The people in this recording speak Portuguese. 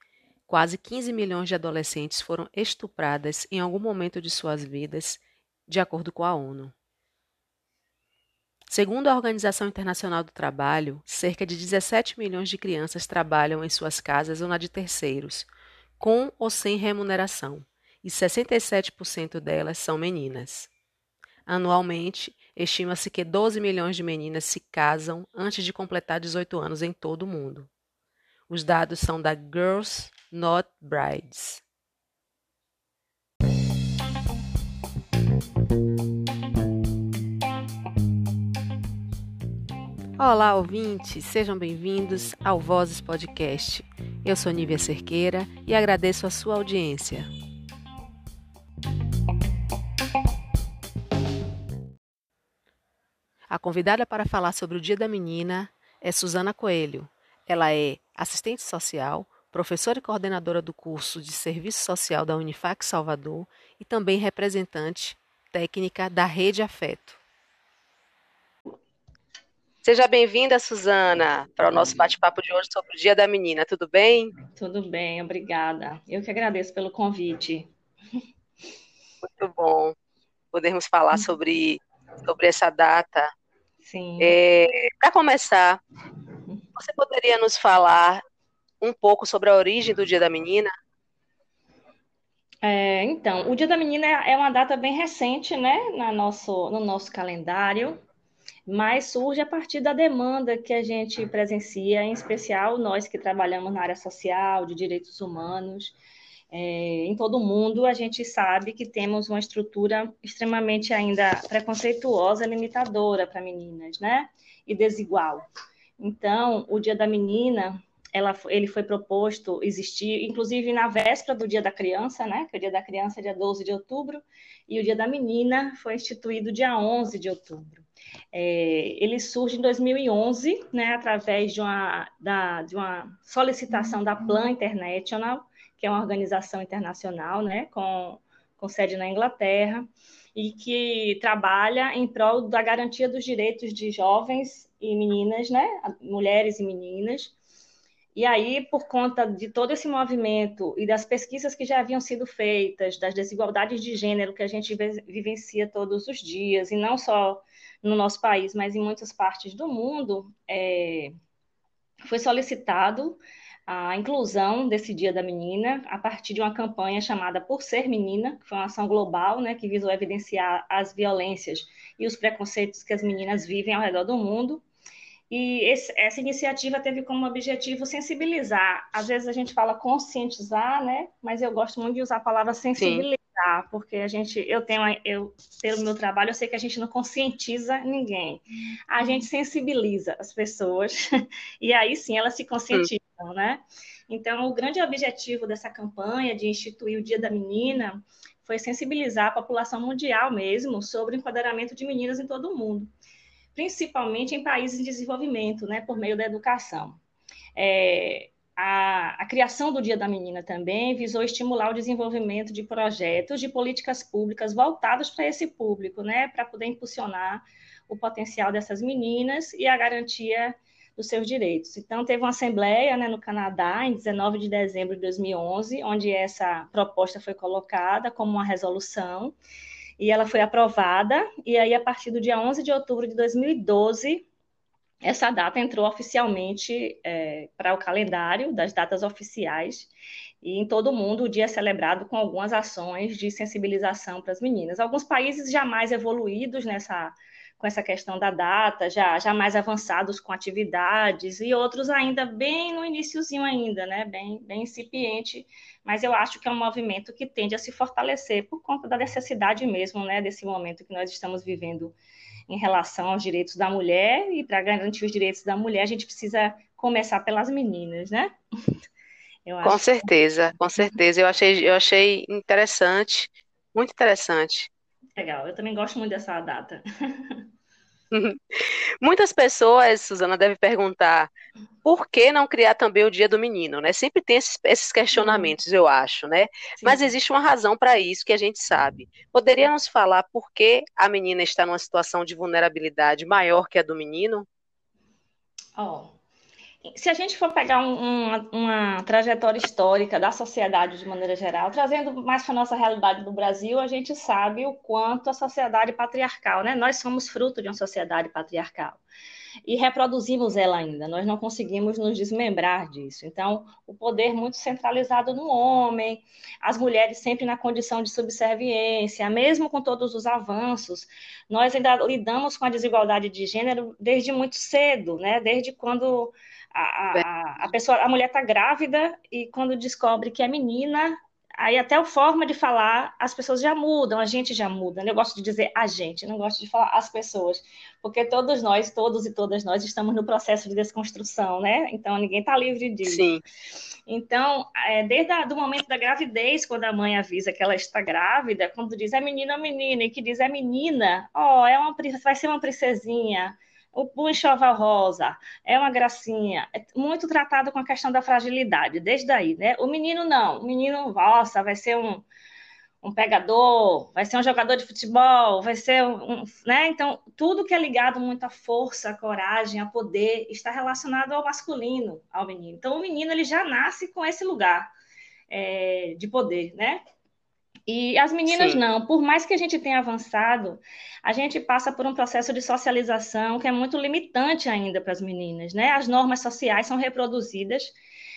Quase 15 milhões de adolescentes foram estupradas em algum momento de suas vidas, de acordo com a ONU. Segundo a Organização Internacional do Trabalho, cerca de 17 milhões de crianças trabalham em suas casas ou na de terceiros, com ou sem remuneração, e 67% delas são meninas. Anualmente, estima-se que 12 milhões de meninas se casam antes de completar 18 anos em todo o mundo. Os dados são da Girls Not Brides. Olá, ouvintes, sejam bem-vindos ao Vozes Podcast. Eu sou Nívia Cerqueira e agradeço a sua audiência. A convidada para falar sobre o Dia da Menina é Suzana Coelho. Ela é assistente social, professora e coordenadora do curso de Serviço Social da Unifac Salvador e também representante técnica da Rede Afeto. Seja bem-vinda, Suzana, para o nosso bate-papo de hoje sobre o Dia da Menina. Tudo bem? Tudo bem, obrigada. Eu que agradeço pelo convite. Muito bom podermos falar sobre, sobre essa data. Sim. É, para começar, você poderia nos falar um pouco sobre a origem do Dia da Menina? É, então, o Dia da Menina é uma data bem recente, né, na nosso, no nosso calendário mas surge a partir da demanda que a gente presencia, em especial nós que trabalhamos na área social, de direitos humanos. É, em todo o mundo, a gente sabe que temos uma estrutura extremamente ainda preconceituosa, limitadora para meninas, né? E desigual. Então, o Dia da Menina, ela, ele foi proposto existir, inclusive na véspera do Dia da Criança, né? Que o Dia da Criança é dia 12 de outubro, e o Dia da Menina foi instituído dia 11 de outubro. É, ele surge em 2011, né, através de uma, da, de uma solicitação da Plan International, que é uma organização internacional, né, com, com sede na Inglaterra, e que trabalha em prol da garantia dos direitos de jovens e meninas, né, mulheres e meninas. E aí, por conta de todo esse movimento e das pesquisas que já haviam sido feitas, das desigualdades de gênero que a gente vivencia todos os dias, e não só no nosso país, mas em muitas partes do mundo, é, foi solicitado a inclusão desse Dia da Menina a partir de uma campanha chamada Por Ser Menina, que foi uma ação global, né, que visou evidenciar as violências e os preconceitos que as meninas vivem ao redor do mundo. E esse, essa iniciativa teve como objetivo sensibilizar. Às vezes a gente fala conscientizar, né? Mas eu gosto muito de usar a palavra sensibilizar, Sim. porque a gente, eu tenho, eu pelo meu trabalho, eu sei que a gente não conscientiza ninguém. A gente sensibiliza as pessoas e aí sim elas se conscientizam, sim. né? Então, o grande objetivo dessa campanha de instituir o Dia da Menina foi sensibilizar a população mundial mesmo sobre o empoderamento de meninas em todo o mundo principalmente em países em desenvolvimento, né, por meio da educação. É, a, a, criação do Dia da Menina também visou estimular o desenvolvimento de projetos de políticas públicas voltados para esse público, né, para poder impulsionar o potencial dessas meninas e a garantia dos seus direitos. Então, teve uma assembleia né, no Canadá, em 19 de dezembro de 2011, onde essa proposta foi colocada como uma resolução, e ela foi aprovada, e aí a partir do dia 11 de outubro de 2012, essa data entrou oficialmente é, para o calendário das datas oficiais, e em todo o mundo o dia é celebrado com algumas ações de sensibilização para as meninas. Alguns países já mais evoluídos nessa com essa questão da data, já, já mais avançados com atividades, e outros ainda bem no iníciozinho ainda, né? Bem, bem incipiente, mas eu acho que é um movimento que tende a se fortalecer por conta da necessidade mesmo, né, desse momento que nós estamos vivendo em relação aos direitos da mulher, e para garantir os direitos da mulher, a gente precisa começar pelas meninas, né? com certeza, com certeza. Eu achei, eu achei interessante, muito interessante Legal, eu também gosto muito dessa data. Muitas pessoas, Suzana, devem perguntar por que não criar também o Dia do Menino, né? Sempre tem esses, esses questionamentos, eu acho, né? Sim. Mas existe uma razão para isso que a gente sabe. Poderia nos falar por que a menina está numa situação de vulnerabilidade maior que a do menino? Oh, se a gente for pegar um, uma, uma, trajetória histórica da sociedade de maneira geral, trazendo mais para a nossa realidade do Brasil, a gente sabe o quanto a sociedade patriarcal, né? Nós somos fruto de uma sociedade patriarcal e reproduzimos ela ainda. Nós não conseguimos nos desmembrar disso. Então, o poder muito centralizado no homem, as mulheres sempre na condição de subserviência, mesmo com todos os avanços, nós ainda lidamos com a desigualdade de gênero desde muito cedo, né? Desde quando a, a, a pessoa, a mulher está grávida e quando descobre que é menina, Aí até a forma de falar, as pessoas já mudam, a gente já muda. Eu gosto de dizer a gente, não gosto de falar as pessoas, porque todos nós, todos e todas nós, estamos no processo de desconstrução, né? Então ninguém está livre disso. Sim. Então, é, desde o momento da gravidez, quando a mãe avisa que ela está grávida, quando diz é menina ou menina, e que diz é menina, ó, oh, é uma, vai ser uma princesinha, o enxoval rosa é uma gracinha, é muito tratado com a questão da fragilidade, desde aí, né? O menino não, o menino, nossa, vai ser um, um pegador, vai ser um jogador de futebol, vai ser um, um, né? Então, tudo que é ligado muito à força, à coragem, a poder, está relacionado ao masculino, ao menino. Então, o menino, ele já nasce com esse lugar é, de poder, né? E as meninas Sim. não, por mais que a gente tenha avançado, a gente passa por um processo de socialização que é muito limitante ainda para as meninas, né? As normas sociais são reproduzidas